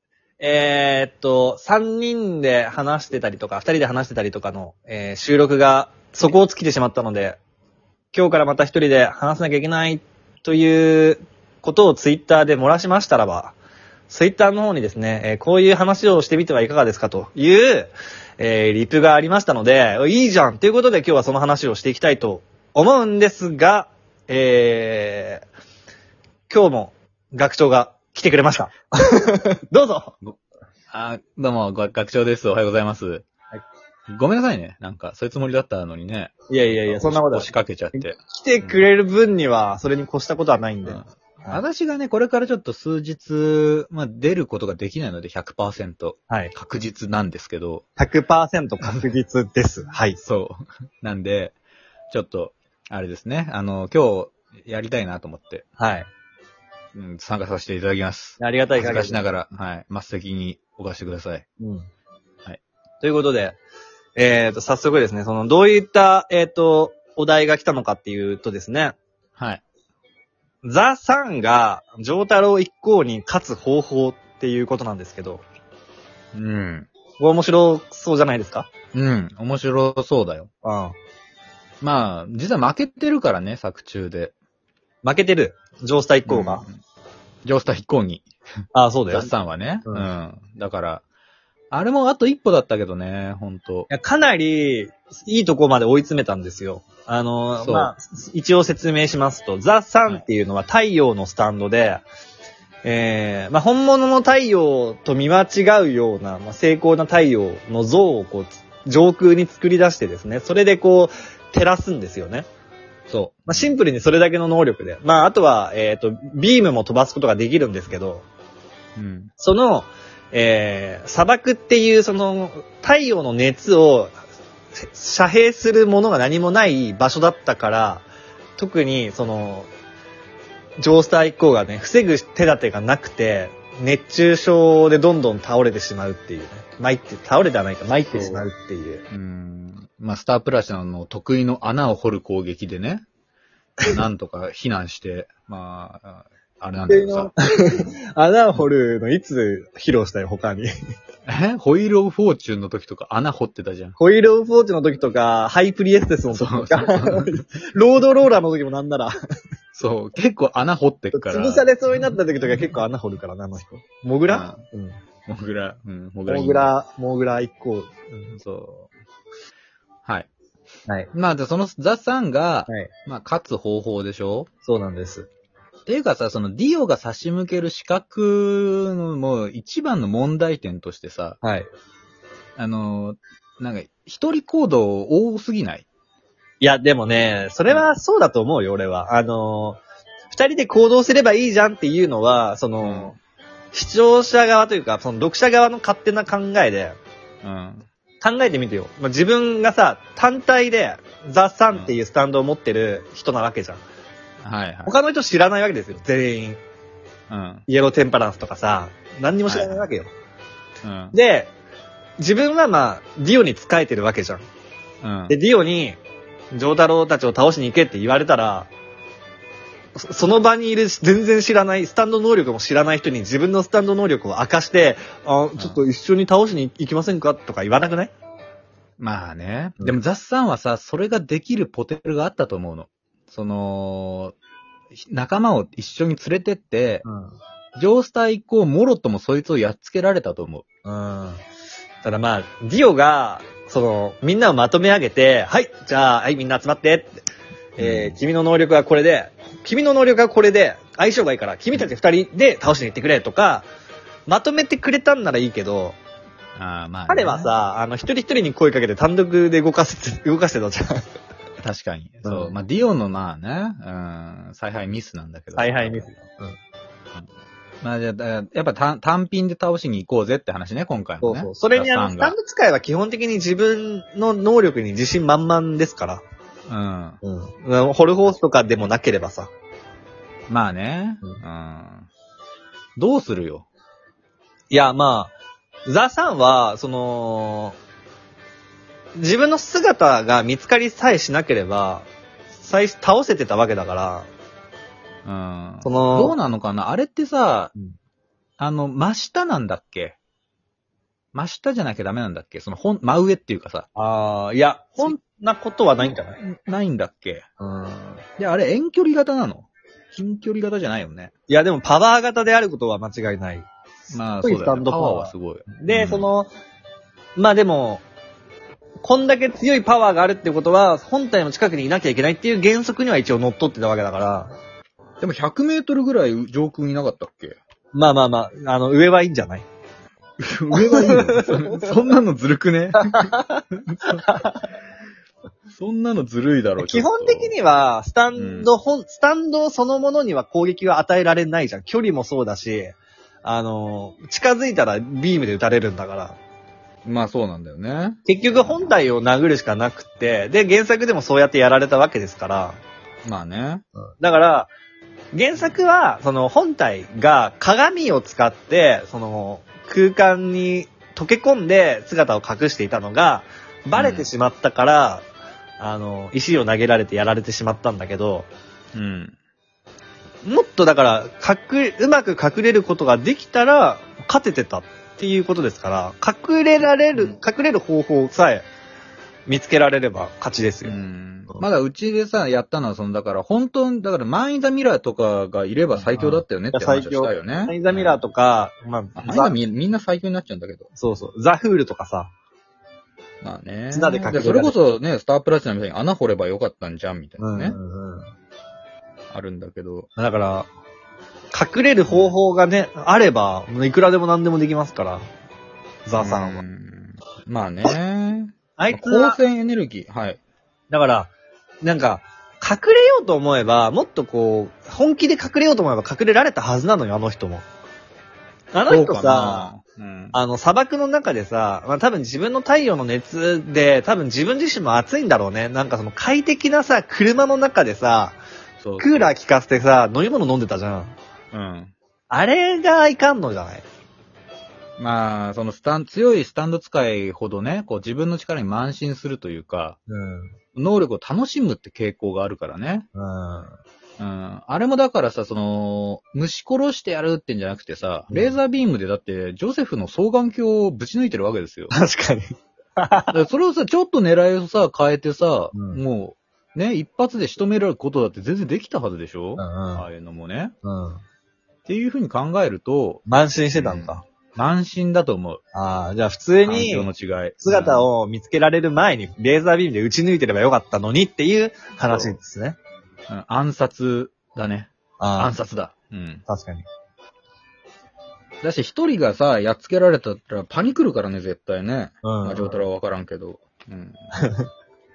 えーっと、3人で話してたりとか、2人で話してたりとかの、えー収録が底を尽きてしまったので、今日からまた1人で話さなきゃいけないということをツイッターで漏らしましたらば、ツイッターの方にですね、えーこういう話をしてみてはいかがですかという、えーリプがありましたので、いいじゃんということで今日はその話をしていきたいと思うんですが、えー今日も学長が来てくれました。 どうぞあ、どうも、ご学長です。おはようございます。ごめんなさいね。なんか、そういうつもりだったのにね。いやいやいいや、そんなことは押しかけちゃって。来てくれる分には、それに越したことはないんで。うん私がね、これからちょっと数日、まあ、出ることができないので100%はい。確実なんですけど、 100%確実 です。はい。そう。 なんで、ちょっと、あれですね。あの、今日、やりたいなと思って、はい。うん、参加させていただきます。ありがたい限恥ずりかしながら、はい。末席にお貸してください。うん。はい。ということで、えっ、と、早速ですね、その、どういった、えっ、と、お題が来たのかっていうとですね、はい。ザ・サンが、ジョータロ一行に勝つ方法っていうことなんですけど、うん。これ面白そうじゃないですかうん。面白そうだよ。うん。まあ、実は負けてるからね、作中で。負けてる。ジョースタ一行が。うん。ジョースター飛行に。ああ、そうだよ。ザいッサンはね。ううんん。だから、あれもあと一歩だったけどね、ほんと。やかなり、いいとこまで追い詰めたんですよ。あの、そうまあ、一応説明しますと、ザ・サンっていうのは太陽のスタンドで、えー、まあ、本物の太陽と見間違うような、まあ、精巧な太陽の像をこう、上空に作り出してですね、それでこう、照らすんですよね。そまあ、シンプルにそれだけの能力で。まあ、あとは、えっ、と、ビームも飛ばすことができるんですけど、う。うん。その、えー、砂漠っていうその太陽の熱を遮蔽するものが何もない場所だったから、特にその、ジョースター一行がね、防ぐ手立てがなくて、熱中症でどんどん倒れてしまうっていうね。参って、倒れてはないか、参ってしまうっていう。うん。まあ、スタープラチナの得意の穴を掘る攻撃でね、なんとか避難して、 まあ、あれなんだけ どさ。穴を掘るのいつ披露したよ、他に。えホイール・オブ・フォーチュンの時とか穴掘ってたじゃ ん。ホイールオブフォーチの時とか、ハイプリエステスの時とか、 ロードローラーの時もなんなら。そう、結構穴掘ってくから。潰されそうになった時とか結構穴掘るからな、あの人。モグラうん。モグラ、うん、モグラいモいんグだ。ラ、モグラ一個。うんそう。はい。はい。まあ、じゃあそのザ・サンはが、い。まあ、勝つ方法でしょそうなんです。っていうかさ、そのディオが差し向ける資格のもう一番の問題点としてさ、はい。あの、なんか、一人行動多すぎないいや、でもね、それはそうだと思うよ、俺は。あのー、二人で行動すればいいじゃんっていうのは、その、視聴者側というか、その読者側の勝手な考えで、うん。考えてみてよ。まあ、自分がさ、単体で、ザ・サンっていうスタンドを持ってる人なわけじゃん。はいはい。他の人知らないわけですよ、全員。うん。イエローテンパランスとかさ、何にも知らないわけよ。うん。で、自分はまあ、ディオに仕えてるわけじゃん。うんで、ディオに、ジョータロウたちを倒しに行けって言われたら、そその場にいる全然知らない、スタンド能力も知らない人に自分のスタンド能力を明かして、あ、ちょっと一緒に倒しに行きませんかとか言わなくないまあね。うんでもザ・サンはさ、それができるポテンシャルがあったと思うの。その、ひ仲間を一緒に連れてって、うん。ジョースター以降、モロットもそいつをやっつけられたと思う。うん。ただまあ、ディオが、その、みんなをまとめ上げて、はい、じゃあ、はい、みんな集まってって、えーうん君の能力はこれで、君の能力はこれで、相性がいいから、君たち二人で倒しに行ってくれとか、まとめてくれたんならいいけど、ああ、まあ、ね。彼は、さ、あの、一人一人に声かけて単独で動かせて、動かしてたじゃん。確かに。そう。うんまあ、ディオのまあね、うん、采配ミスなんだけど。采配ミスうん。まあ、じゃあ、だやっぱ単単品で倒しに行こうぜって話ね、今回そもうね。そう。それにあラの、ススさタんンド使いは基本的に自分の能力に自信満々ですから。がうん。ホルホースとかでもなければさ。うん。まあね、ううんん。どうするよ。いや、まあ、ザ・さんは、その、自分の姿が見つかりさえしなければ、さい倒せてたわけだから、うん。そのどうなのかなあれってさ、うんあの、真下なんだっけ真下じゃなきゃダメなんだっけその、ほん、真上っていうかさ、ああ、いや、そんなことはないんじゃないないんだっけうん。で、あれ遠距離型なの近距離型じゃないよね。いや、でもパワー型であることは間違いない。まあ、すそごいうスだよ、タンね。ドパパワーワーはすごい。で、うんそ、の、まあでも、こんだけ強いパワーがあるってことは、本体の近くにいなきゃいけないっていう原則には一応乗っ取ってたわけだから、でも100メートルぐらい上空にいなかったっけまあまあまあ、あの、上はいいんじゃない上はいいの そそんなのずるく ねそんなのずるいだろう、ち基ょっと本的。には、スタンド、ほん、スタンドそのものには攻撃は与えられないじゃん。距離もそうだし、あの、近づいたらビームで撃たれるんだから。まあそうなんだよね。結局本体を殴るしかなくて、で、原作でもそうやってやられたわけですから。まあね。だから、原作は、その本体が鏡を使って、その空間に溶け込んで姿を隠していたのが、バレてしまったから、あの、石を投げられてやられてしまったんだけど、うん。もっとだから、隠、うまく隠れることができたら、勝ててたっていうことですから、隠れられる、うん隠れる方法さえ見つけられれば勝ちですうよ。ん。まだうちでさ、やったのは、その、だから、本当に、だから、マン・イン・ザ・ミラーとかがいれば最強だったよねって話をしたよね。サイザミラーとか、まあ。あ、今ザ、みみんな最強になっちゃうんだけど。そうそう、ザフールとかさ、まあね。綱で隠れられるそれこそね、スタープラチナみたいに穴掘ればよかったんじゃんみたいなね。うんうんあるんだけど。だから、隠れる方法がね、あれば、いくらでも何でもできますから、ザさんは。うんまあね。あいつ光は、線エネルギー。はい。だから、なんか、隠れようと思えば、もっとこう、本気で隠れようと思えば隠れられたはずなのよ、あの人も。あの人さ、そうかな、うんあの、砂漠の中でさ、まあ、多分自分の太陽の熱で、多分自分自身も暑いんだろうね。なんかその快適なさ、車の中でさ、そうクーラー効かせてさ、飲み物飲んでたじゃん。うん。あれがいかんのじゃないまあ、そのスタン、強いスタンド使いほどね、こう自分の力に慢心するというか、うん。能力を楽しむって傾向があるからね。うん。うん。あれもだからさ、その、虫殺してやるってんじゃなくてさ、レーザービームでだって、ジョセフの双眼鏡をぶち抜いてるわけですよ。確かに。だからそれをさ、ちょっと狙いをさ、変えてさ、うんもう、ね、一発で仕留められることだって全然できたはずでしょ、ああいうのもね。うん。っていうふうに考えると、慢心してたんだ。慢心だと思う。ああ、じゃあ普通環境のに違い。姿を。を見つけられる前にレーザービームで撃ち抜いてればよかったのにっていう話ですね。うん暗殺だね。あ暗殺だ。うん。あ、確かに。だし、一人がさ、やっつけられたらパニクるからね、絶対ね。うんまあ、ジョータロはわからんけど。うん。